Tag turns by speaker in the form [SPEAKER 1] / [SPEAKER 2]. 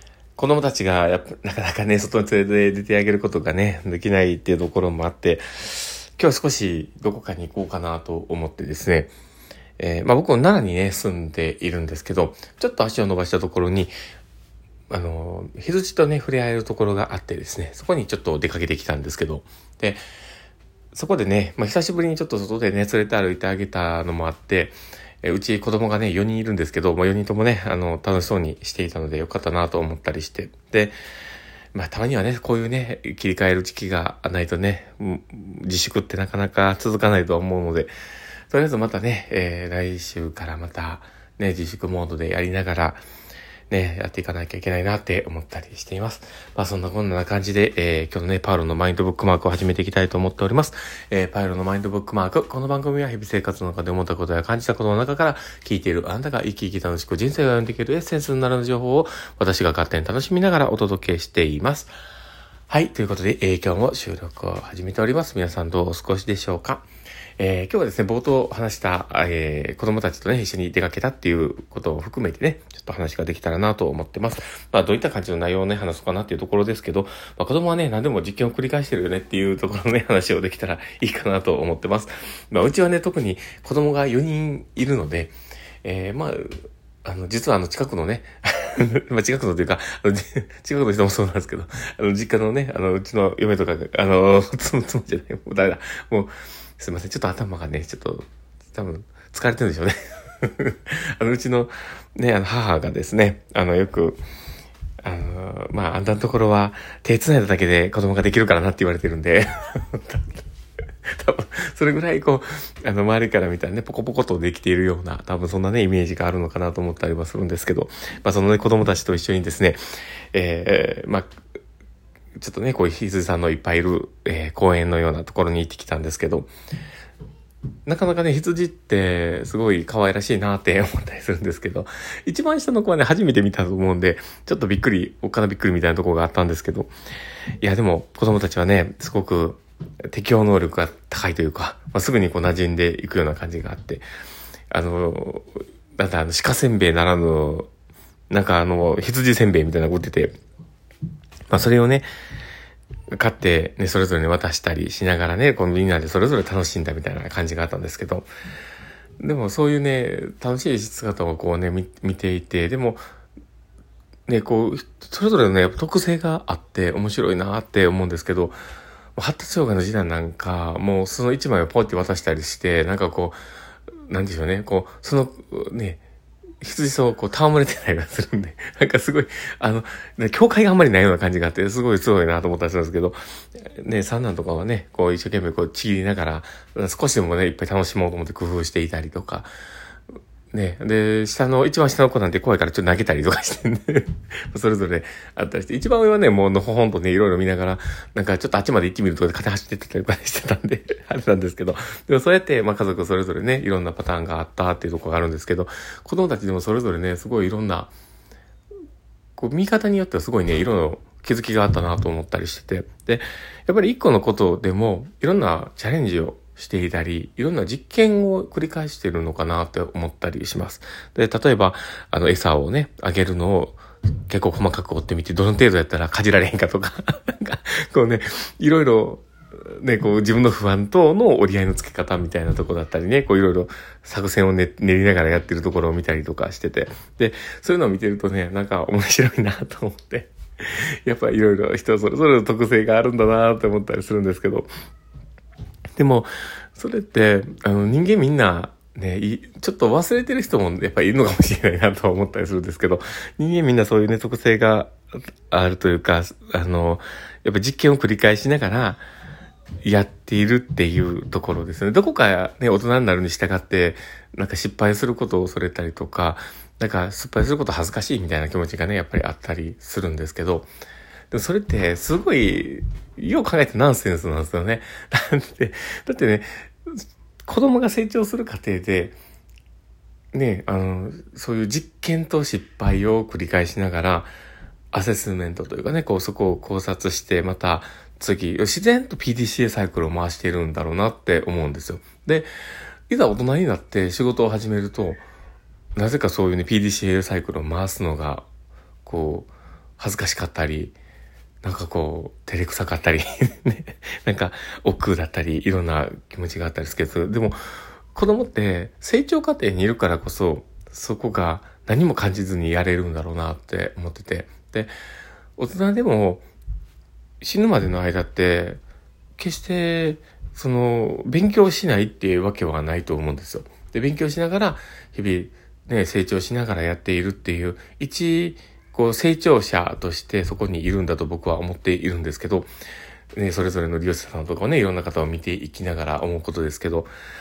[SPEAKER 1] 子供たちがやっぱなかなかね、外に連れて出てあげることがね、できないっていうところもあって、今日少しどこかに行こうかなと思ってですね、えーまあ僕も奈良にね、住んでいるんですけど、ちょっと足を伸ばしたところに、あの、羊とね、触れ合えるところがあってですね、そこにちょっと出かけてきたんですけど、で、そこでね、まあ久しぶりにちょっと外でね、連れて歩いてあげたのもあって、えうち子供がね、4人いるんですけど、まあ4人ともね、あの、楽しそうにしていたのでよかったなと思ったりして。で、まあたまにはね、こういうね、切り替える時期がないとね、自粛ってなかなか続かないと思うので、とりあえずまたね、えー来週からまたね、自粛モードでやりながら、ね、やっていかなきゃいけないなって思ったりしています。まあそんなこんな感じで、えー今日のね、パウロのマインドブックマークを始めていきたいと思っております。えーパウロのマインドブックマーク。この番組は日々生活の中で思ったことや感じたことの中から聞いているあなたが生き生き楽しく人生が読んでいけるエッセンスになる情報を私が勝手に楽しみながらお届けしています。はい。ということで、えー今日も収録を始めております。皆さんどうお過ごしでしょうか？えー今日はですね、冒頭話した、えー子供たちとね、一緒に出かけたっていうことを含めてね、ちょっと話ができたらなと思ってます。まあ、どういった感じの内容をね、話そうかなっていうところですけど、まあ、子供はね、何でも実験を繰り返してるよねっていうところのね、話をできたらいいかなと思ってます。まあ、うちはね、特に子供が4人いるので、えーまあ、あの、実はあの、近くのね、まあ、近くのというか、あの近くの人もそうなんですけど、あの、実家のね、あの、うちの嫁とか、あの、つむつむじゃない、もう誰だ、もう、すいません、ちょっと頭がね、ちょっと、多分、疲れてるんでしょうね。あの、うちの、ね、あの、母がですね、あの、よく、あの、まあ、あんたのところは、手繋いだだけで子供ができるからなって言われてるんで、多分、それぐらいこう、あの、周りから見たらね、ポコポコとできているような、多分そんなね、イメージがあるのかなと思ったりはするんですけど、まあ、そのね、子供たちと一緒にですね、えー、まあ、ちょっとね、こういう羊さんのいっぱいいる、えー公園のようなところに行ってきたんですけど、なかなかね、羊ってすごい可愛らしいなって思ったりするんですけど、一番下の子はね、初めて見たと思うんで、ちょっとびっくり、おっかなびっくりみたいなとこがあったんですけど、いやでも子供たちはね、すごく適応能力が高いというか、まあ、すぐにこう馴染んでいくような感じがあって、あの、なんだ、あの、鹿せんべいならぬ、なんかあの、羊せんべいみたいなのが売ってて、まあそれをね、買ってね、それぞれに渡したりしながらね、このみんなでそれぞれ楽しんだみたいな感じがあったんですけど、でもそういうね、楽しい姿をこうね、見ていて、でも、ね、こう、それぞれのね、特性があって面白いなって思うんですけど、発達障害の時代なんか、もうその一枚をポイって渡したりして、なんかこう、なんでしょうね、こう、その、ね、羊とこう戯れてたりはするんで、なんかすごい、あの、ね境界があんまりないような感じがあって、すごいすごいなと思ったりするんですけど、ね、三男とかはね、こう一生懸命こうちぎりながら、少しでもね、いっぱい楽しもうと思って工夫していたりとか、ね、で、下の、一番下の子なんて怖いからちょっと投げたりとかしてね、それぞれあったりして、一番上はね、もうのほほんとね、いろいろ見ながら、なんかちょっとあっちまで行ってみるとかで勝手に走ってってたりしてたんで、あれなんですけど、でもそうやって、まあ家族それぞれね、いろんなパターンがあったっていうとこがあるんですけど、子供たちでもそれぞれね、すごいいろんな、こう見方によってはすごいね、いろんな気づきがあったなと思ったりしてて、で、やっぱり一個のことでも、いろんなチャレンジをしていたり、いろんな実験を繰り返してるのかなって思ったりします。で、例えば、あの、餌をね、あげるのを結構細かく追ってみて、どの程度やったらかじられへんかとか、なんか、こうね、いろいろ、ね、こう自分の不安との折り合いのつけ方みたいなとこだったりね、こういろいろ作戦を練練りながらやってるところを見たりとかしてて、で、そういうのを見てるとね、なんか面白いなと思って、やっぱいろいろ人それぞれの特性があるんだなって思ったりするんですけど、でも、それって、あの、人間みんな、ね、ちょっと忘れてる人もやっぱりいるのかもしれないなと思ったりするんですけど、人間みんなそういうね、特性があるというか、あの、やっぱ実験を繰り返しながら、やっているっていうところですね。どこかね、大人になるに従って、なんか失敗することを恐れたりとか、なんか失敗すること恥ずかしいみたいな気持ちがね、やっぱりあったりするんですけど、でもそれってすごい、よう考えてナンセンスなんですよね。だって、だってね、子供が成長する過程で、ね、あの、そういう実験と失敗を繰り返しながら、アセスメントというかね、こうそこを考察して、また次、自然と PDCA サイクルを回しているんだろうなって思うんですよ。で、いざ大人になって仕事を始めると、なぜかそういうね、PDCA サイクルを回すのが、こう、恥ずかしかったり、なんかこう、照れくさかったり ね、なんか、億劫だったり、いろんな気持ちがあったりするけど、でも、子供って成長過程にいるからこそ、そこが何も感じずにやれるんだろうなって思ってて。で、大人でも死ぬまでの間って、決して、その、勉強しないっていうわけはないと思うんですよ。で、勉強しながら、日々、ね、成長しながらやっているっていう、一、こう、成長者としてそこにいるんだと僕は思っているんですけど、ね、それぞれの利用者さんとかをね、いろんな方を見ていきながら思うことですけど、